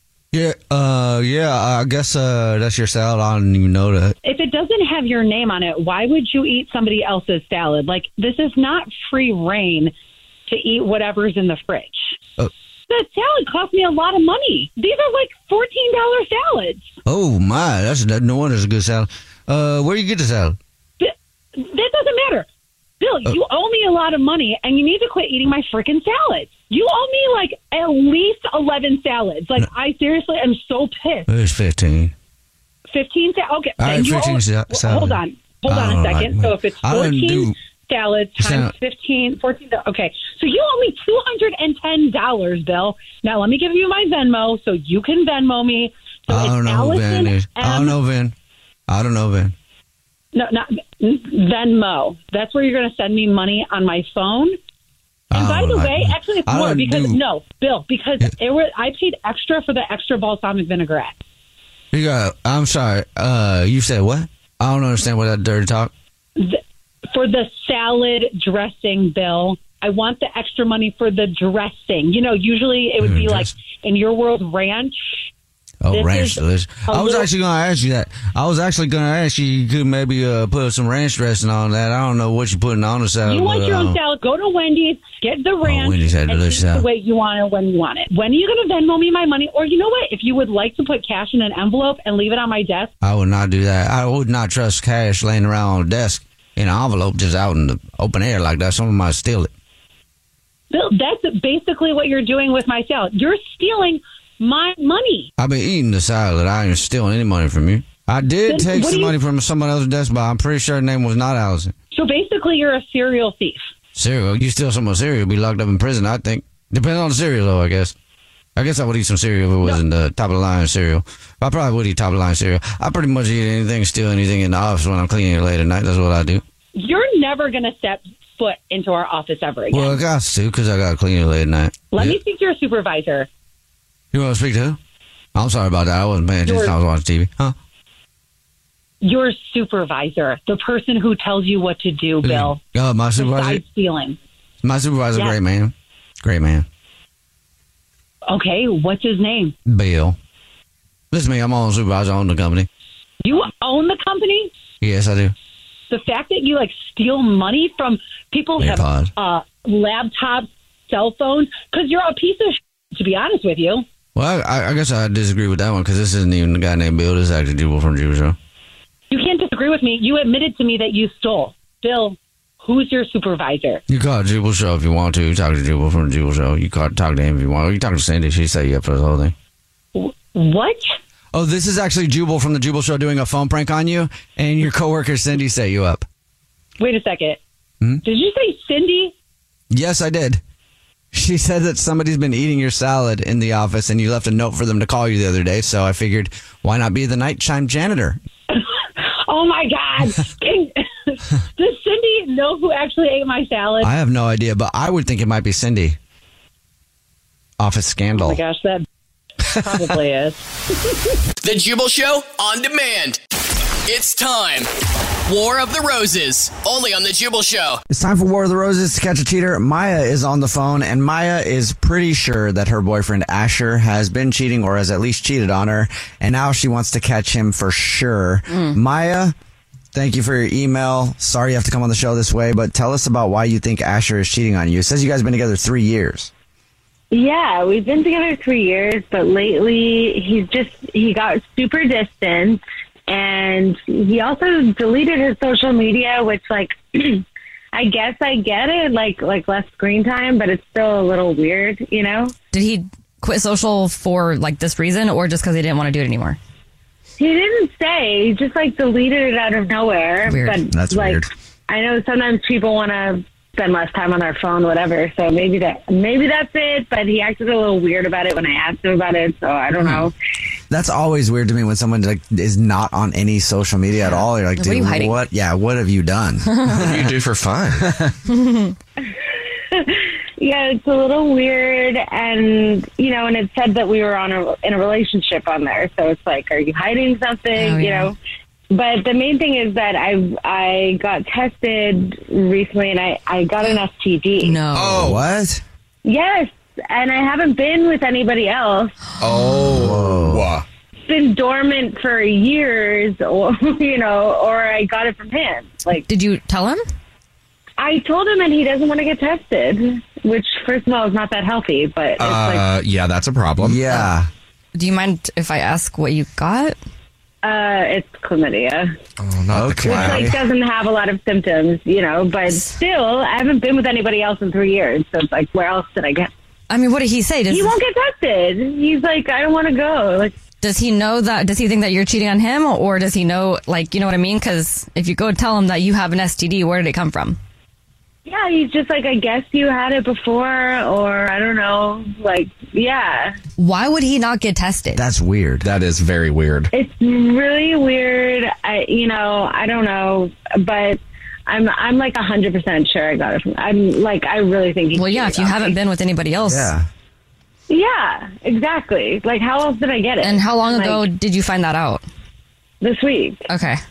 Yeah, uh, yeah. I guess uh, that's your salad. I didn't even know that. If it doesn't have your name on it, why would you eat somebody else's salad? Like, this is not free reign to eat whatever's in the fridge. Uh. Oh. That salad cost me a lot of money. These are like $14 salads. Oh my, that's that, no wonder it's a good salad. Uh, where you get the salad? That doesn't matter. Bill, Oh. you owe me a lot of money and you need to quit eating my freaking salads. You owe me like at least 11 salads. Like, I seriously am so pissed. It's fifteen. 15 salads. Okay. All right, then you 15 owe- sa- well, salad. Hold on. Hold I on a don't second. like- so if it's I don't 14 do- salads times Salad. fifteen, fourteen. 15, 14, okay. So you owe me $210, Bill. Now let me give you my Venmo so you can Venmo me. I don't know who Allison Van is. I don't know Van. I don't know Van. No, not Venmo. That's where you're going to send me money on my phone. And by Oh, the I- way, actually, it's I more don't because do- no, Bill, because it was I paid extra for the extra balsamic vinaigrette. You got. I'm sorry. Uh, you said what? I don't understand what that dirty talk. Th- for the salad dressing bill. I want the extra money for the dressing. You know, usually it would Mm, be like in your world ranch. Oh, This ranch is delicious. a I was little- actually gonna ask you that. I was actually gonna ask you. You could maybe uh, put some ranch dressing on that. I don't know what you're putting on the salad. you want but, your own um, salad? Go to Wendy's, get the ranch, Oh, Wendy's had and delicious eat the salad. way you want it when you want it. When are you going to Venmo me my money? Or you know what? If you would like to put cash in an envelope and leave it on my desk, I would not do that. I would not trust cash laying around on a desk in an envelope just out in the open air like that. Someone might steal it. Bill, that's basically what you're doing with my salad. You're stealing my money. I've been eating the salad. I ain't stealing any money from you. I did Then take what some do you- money from someone else's desk, but I'm pretty sure her name was not Allison. So basically, you're a serial thief. Cereal. You steal some of cereal, be locked up in prison, I think. Depends on the cereal, though, I guess. I guess I would eat some cereal if it was in the top of the line cereal. I probably would eat top of the line cereal. I pretty much eat anything, steal anything in the office when I'm cleaning it late at night. That's what I do. You're never going to step foot into our office ever again. Well, I got to because I got to clean it late at night. Let Yeah. me speak to your supervisor. You want to speak to who? I'm sorry about that. I wasn't paying attention. I was watching TV. Huh? Your supervisor, the person who tells you what to do, Bill. Uh, my supervisor. Side stealing. My supervisor, Yeah. great man. Great man. Okay, what's his name? Bill. Listen to me. I'm on supervisor. I own the company. You own the company. Yes, I do. The fact that you like steal money from people who have AirPod. uh, laptops, cell phones, because you're a piece of. Sh- to be honest with you. Well, I, I guess I disagree with that one because this isn't even the guy named Bill. This is actually Jubal from Jubal Show. You can't disagree with me. You admitted to me that you stole. Bill, who's your supervisor? You call it Jubal Show if you want to. You talk to Jubal from Jubal Show. You call, talk to him if you want. You talk to Cindy. She set you up for this whole thing. What? Oh, this is actually Jubal from the Jubal Show doing a phone prank on you, and your coworker Cindy set you up. Wait a second. Hmm? Did you say Cindy? Yes, I did. She said that somebody's been eating your salad in the office and you left a note for them to call you the other day. So I figured, why not be the nighttime janitor? Oh my God. Dang. Does Cindy know who actually ate my salad? I have no idea, but I would think it might be Cindy. Office oh scandal. my gosh, that probably is. The Jubal Show on demand. It's time. War of the Roses, only on The Jubal Show. It's time for War of the Roses to catch a cheater. Maya is on the phone, and Maya is pretty sure that her boyfriend Asher has been cheating or has at least cheated on her, and now she wants to catch him for sure. Mm. Maya, thank you for your email. Sorry you have to come on the show this way, but tell us about why you think Asher is cheating on you. It says you guys have been together three years. Yeah, we've been together three years, but lately he's just he got super distant, and he also deleted his social media, which like I guess I get it, like like less screen time, but it's still a little weird, you know. Did he quit social for like this reason or just because he didn't want to do it anymore? He didn't say; he just like deleted it out of nowhere. Weird. But That's like, weird. I know sometimes people want to spend less time on their phone, whatever. So maybe that maybe that's it. But he acted a little weird about it when I asked him about it. So I don't Hmm. know. That's always weird to me when someone like is not on any social media at all. You're like, What are you dude, hiding?" what? Yeah, what have you done? what do you do for fun? yeah, it's a little weird, and you know, and it said that we were on a in a relationship on there, so it's like, are you hiding something? Oh, you yeah. know. But the main thing is that I I got tested recently, and I I got an STD. No. Oh, what? Yes, and I haven't been with anybody else. Oh, been dormant for years, or you know, or I got it from him. Like, did you tell him? I told him, and he doesn't want to get tested, which, first of all, is not that healthy. But it's like, Uh, yeah, that's a problem. Yeah. Do you mind if I ask what you got? uh, it's chlamydia. Oh, not Which like doesn't have a lot of symptoms, you know, but still, I haven't been with anybody else in three years, so it's like, where else did I get? I mean, what did he say? Does he won't get tested. He's like, I don't want to go. Like, does he know that? Does he think that you're cheating on him, or does he know? Like, you know what I mean? Because if you go tell him that you have an STD, where did it come from? Yeah, he's just like, I guess you had it before, or I don't know. Like, yeah. Why would he not get tested? That's weird. That is very weird. It's really weird. I, you know, I don't know, but I'm, I'm like 100% sure I got it from, I'm like, I really think he Well, yeah. If you haven't been with anybody else, yeah. Yeah, exactly. Like, how else did I get it? And how long Like, ago did you find that out? This week. Okay.